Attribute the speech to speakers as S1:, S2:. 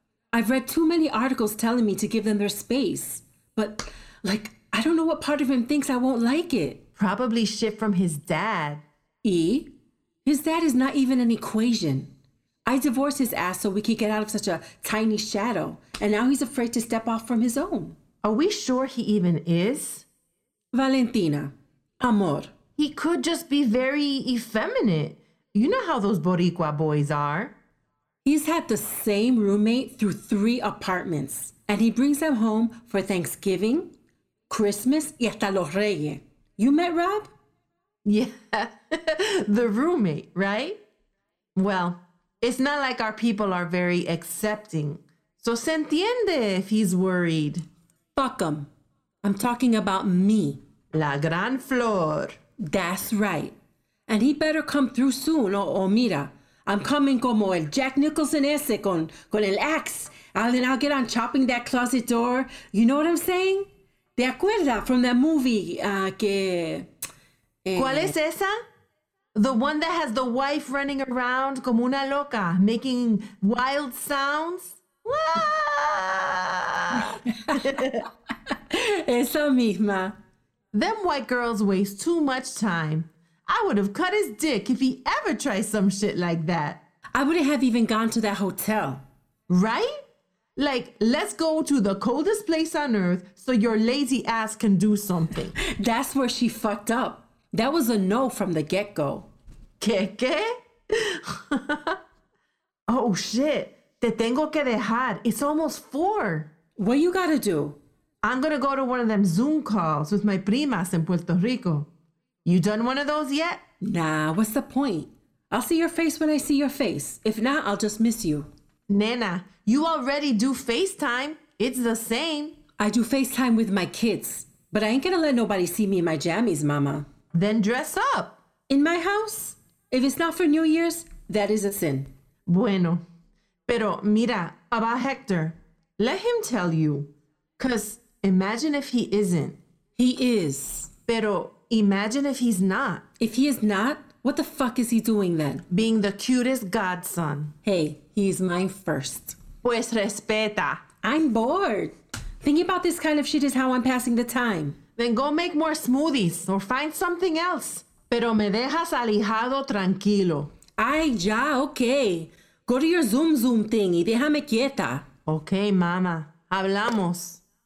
S1: I've read too many articles telling me to give them their space. But, like, I don't know what part of him thinks I won't like it.
S2: Probably shit from his dad.
S1: E? His dad is not even an equation. I divorced his ass so we could get out of such a tiny shadow, and now he's afraid to step off from his own.
S2: Are we sure he even is?
S1: Valentina, amor.
S2: He could just be very effeminate. You know how those Boricua boys are.
S1: He's had the same roommate through three apartments, and he brings them home for Thanksgiving, Christmas, y hasta los Reyes. You met Rob?
S2: Yeah, the roommate, right? Well, it's not like our people are very accepting. So se entiende if he's worried.
S1: Fuck him. I'm talking about me.
S2: La gran flor.
S1: That's right. And he better come through soon, or, or mira, I'm coming como el Jack Nicholson ese con, con el axe. And then I'll get on chopping that closet door. You know what I'm saying? ¿Te acuerdas from that movie uh, que... eh,
S2: ¿Cuál es esa? The one that has the wife running around como una loca, making wild sounds?
S1: Esa misma.
S2: Them white girls waste too much time. I would have cut his dick if he ever tried some shit like that.
S1: I wouldn't have even gone to that hotel.
S2: Right? Like, let's go to the coldest place on earth so your lazy ass can do something.
S1: That's where she fucked up. That was a no from the get go.
S2: ¿Qué, qué? oh shit. Te tengo que dejar. It's almost four.
S1: What you gotta do?
S2: I'm gonna go to one of them Zoom calls with my primas in Puerto Rico. You done one of those yet?
S1: Nah, what's the point? I'll see your face when I see your face. If not, I'll just miss you.
S2: Nana, you already do FaceTime. It's the same.
S1: I do FaceTime with my kids, but I ain't gonna let nobody see me in my jammies, mama.
S2: Then dress up.
S1: In my house? If it's not for New Year's, that is a sin.
S2: Bueno, pero mira, about Hector, let him tell you. Cause imagine if he isn't.
S1: He is.
S2: Pero imagine if he's not,
S1: If he is not, what the fuck is he doing then?
S2: being the cutest godson.
S1: Hey, he's mine first.
S2: Pues respeta.
S1: I'm bored. Thinking about this kind of shit is how I'm passing the time.
S2: Then go make more smoothies or find something else. Pero me dejas alijado tranquilo.
S1: Ay, ya, okay. Go to your Zoom Zoom thingy. Déjame quieta.
S2: Okay, mama. Hablamos.